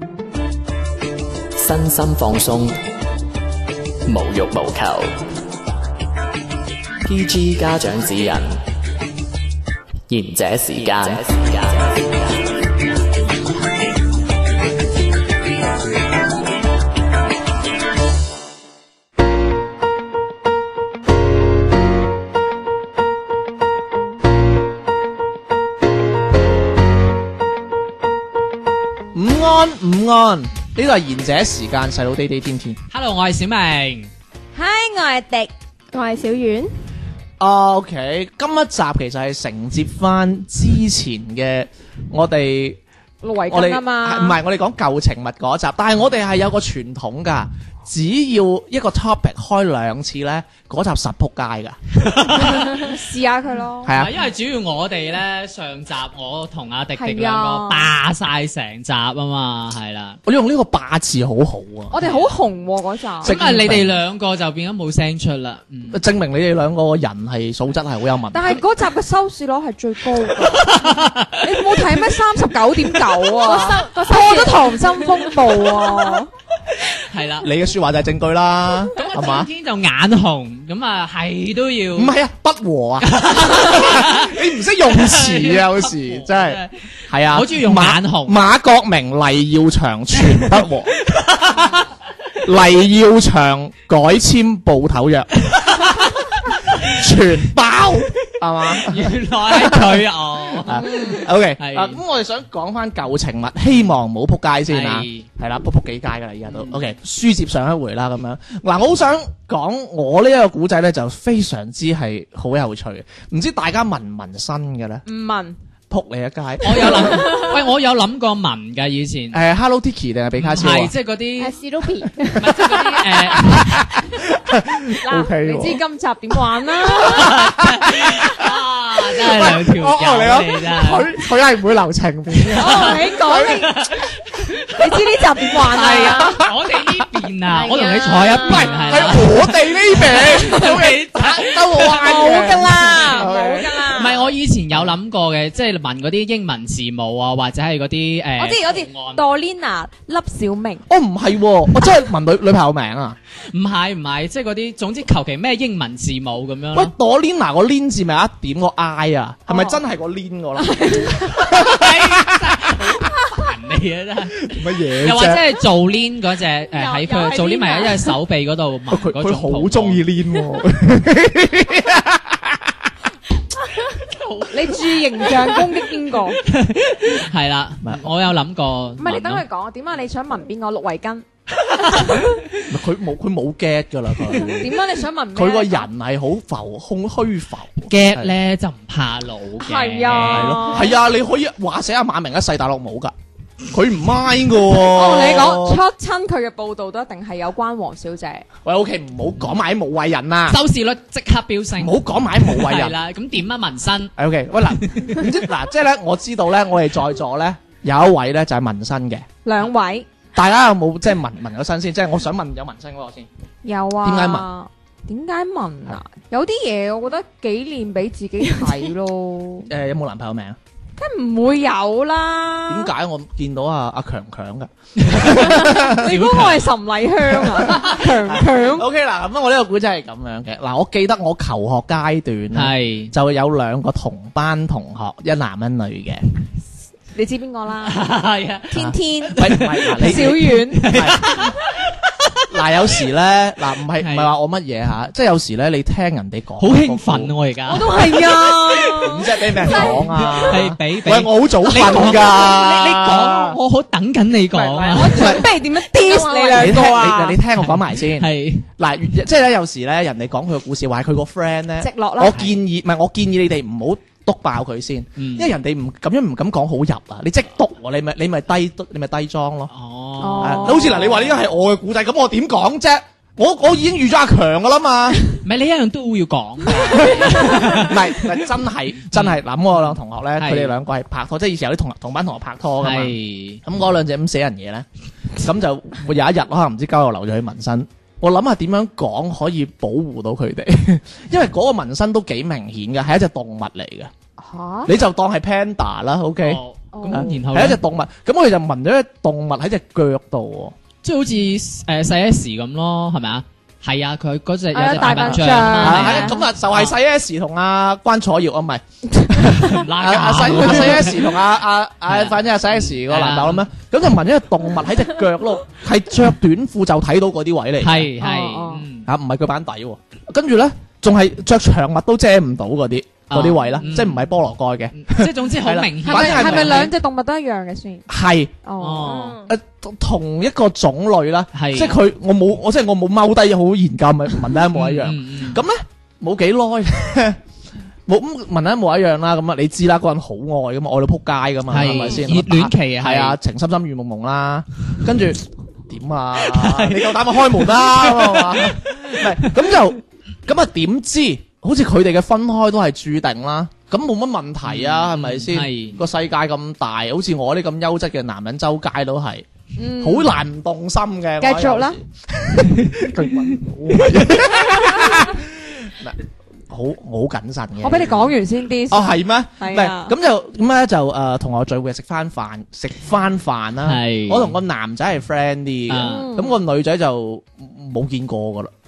身心放鬆，無欲無求。PG 家長指引，賢者時間。午安午安，呢度係賢者時間，細佬地地天天。 Hello，我係小明。嗨，我係迪，我係小遠，啊，OK，今一集其實係承接翻之前嘅我哋。圍我哋巾啊嘛，唔係我哋講舊情物嗰集，但係我哋係有個傳統㗎，只要一個 topic 開兩次咧，嗰集實仆街㗎。試下佢咯。係啊，因為主要我哋咧上集我同阿迪迪係啊兩個霸晒成集啊嘛，係啦。我用呢個霸字好好啊，我哋好紅喎嗰集，即咁啊，你哋兩個就變咗冇聲出啦。嗯，證明你哋兩個人係素質係好有問題。哦但係嗰集嘅收視率係最高嘅。 你冇睇咩三十九點九 啊？個收破咗溏心風暴啊！係啦。你嘅説話就係證據啦，咁係啊，嘛？今天就眼紅，咁啊係都要。唔係啊，不和 啊！你唔識用詞啊，有時真係係啊。我中意用眼紅馬馬國明、黎耀祥全不和。 黎耀祥改簽報頭 約，全包係嘛？原來係佢哦。啊 ，OK，係啊，咁我哋想講翻舊情物，希望唔好撲街先啊，係係啦，撲撲幾街噶啦，而家都 OK，書接上一回啦，咁樣嗱，我好想講我呢一個古仔咧，就非常之係好有趣嘅，唔知大家紋唔紋身嘅咧？唔問撲你一街，我有諗，喂，我有諗過紋㗎以前。 誒 Hello Kitty 定係比卡超係啊即係嗰啲係，史努比，唔係即係嗰 啲嗱 OK 喎你知今集點玩 啦？誒，啊，真係兩條喂我我嚟啊友嚟真佢佢係唔會留情 面嘅。我哦同你講，你你知呢集點玩係啊？啊， 我哋呢邊啊，係啊我同你坐一啊唔係，邊係係啊啦。我哋呢 邊，有人打兜我彎冇噶嘅。啦， OK 冇噶啦。唔係我以前有諗過嘅，即係紋嗰啲英文字母啊，或者係嗰啲誒，我知我知圖案 ờ, ，Dolina 粒小明，我唔係喎，我真係問女女朋友名啊！唔係唔係，即係嗰啲總之求其咩英文字母咁樣喂咯。 ，Dolina 個 Lin 字咪有一點個 I 啊，係咪哦真係個 Lin 個啦？人嚟啊真係，乜嘢又或者係做 lin 嗰只誒又喺又佢係做 lin 咪 Lin 啊喺隻手臂嗰度紋佢嗰佢種好中意 Lin 喎，你注意形象攻擊邊個？唔圖案係啦唔係，我有諗過。唔係你等佢講，點解你想問邊個綠圍巾？佢冇佢冇 get 㗎啦 佢。點解你想問咩佢個人係好浮空虛浮， get 咧就唔怕老嘅。係啊係咯，係啊，你可以話寫阿馬明一世大陸冇㗎，佢唔 mind 㗎喎。我同你講，出親佢嘅報導都一定係有關黃小姐。喂，OK，唔好講埋啲無謂 人啦，收視率即刻飆升。唔好講埋啲無謂係人。啦，咁點啊紋身？係 OK，喂嗱，唔知嗱，即係咧，我知道咧，我哋在座咧有一位咧就係紋身嘅，兩位大家有冇即係紋紋咗身先？即係我想問有紋身嗰個先。有啊？點解問？點解問啊？有啲嘢我覺得紀念俾自己睇咯，誒、有冇男朋友名啊？梗唔會有啦。點解我見到啊阿阿強強嘅你估我係岑麗香啊？強嗯強？O K 嗱，咁我呢個古仔係咁樣嘅。嗱，我記得我求學階段 咧，係就有兩個同班同學，一男一 女嘅。你知邊個啦？係啊，天天、喂，唔 係嗱，你小遠，你係嗱，有時咧，嗱，唔係唔係話我乜嘢吓，即係有時咧，你聽人哋講，好興奮啊！我而我家都係啊咁。即係俾咩人講啊？係俾俾喂，我好早你講瞓㗎。你你講，我好等緊你講唔啊係。準備點樣 diss 你你兩聽個你啊你？聽我講埋先。係嗱，即係咧，有時咧，人哋講佢個故事，話佢個 friend 咧，直落啦我建議，唔係我建議你哋唔好篤爆佢先，嗯因為人哋唔咁樣唔敢講好入啊，你即篤喎，你咪你咪低你咪低裝咯。哦，係好似嗱，你話呢個係我嘅故仔，咁我點講啫？我我已經預咗阿強噶 啦嘛，唔唔係你一樣都會要講。係唔係真係真係諗我兩個同學咧，係佢哋兩個係拍拖，即係以前有啲同同班同學拍拖噶嘛。係咁嗰兩隻咁死人嘢咧，咁就會有一日可能唔知交友留咗去紋身，我諗下點樣講可以保護到佢哋， 因為嗰個紋身都幾明顯嘅，係一隻動物嚟嘅，吓，你就當係 panda 啦，OK，啊哦咁哦然後係一隻咧，動物，咁我哋就紋咗一隻動物喺隻腳度即係好似誒細 S 咁咯，係咪啊？係啊，佢嗰隻有係啊隻大大笨笨象喎，象啊啊嘛係係係啊咁啊就係細 S 同阿關楚耀啊，唔係。唔阿拉阿架細阿細 S 同阿阿啊係阿啊反正阿細 S 個係啊男朋友咁樣，咁就紋咗個動物喺隻腳咯，係着短褲就睇到嗰啲位嚟，係哦係嗯啊唔係腳板底喎，跟住咧仲係着長襪都遮唔到嗰啲嗰啲位啦，嗯即係唔係菠蘿蓋嘅，嗯即係總之好係啦明係顯，反正咪係係咪明兩隻動物都一樣嘅先？係哦，哦誒同一個種類啦，係即係佢我冇我即係我冇踎低好研究咪紋得一模一樣，樣咁咧冇幾耐。 冇咁紋得一模一樣啦，咁啊你知啦，嗰個人好愛噶嘛，愛到撲街噶嘛，係咪係先？熱戀期啊，系啊，情深深雨蒙蒙啦，跟住點 啊？你夠膽咪開門啦，咁啊嘛唔係咁就咁啊？點知好似佢哋嘅分開都係注定啦，咁冇乜問題啊，係咪先？係個世界咁大，好似我呢咁優質嘅男人周街都係，嗯好難唔動心嘅。繼續啦我有時，佢搵我嗱好我好謹慎嘅。我俾你講完先啲。哦，係咩？唔係啊係咁就咁咧就誒同學聚會食翻飯食翻飯啦。係我同個男仔係 friend 啲嘅，啊 Ừ. 咁個女仔就冇見過噶啦，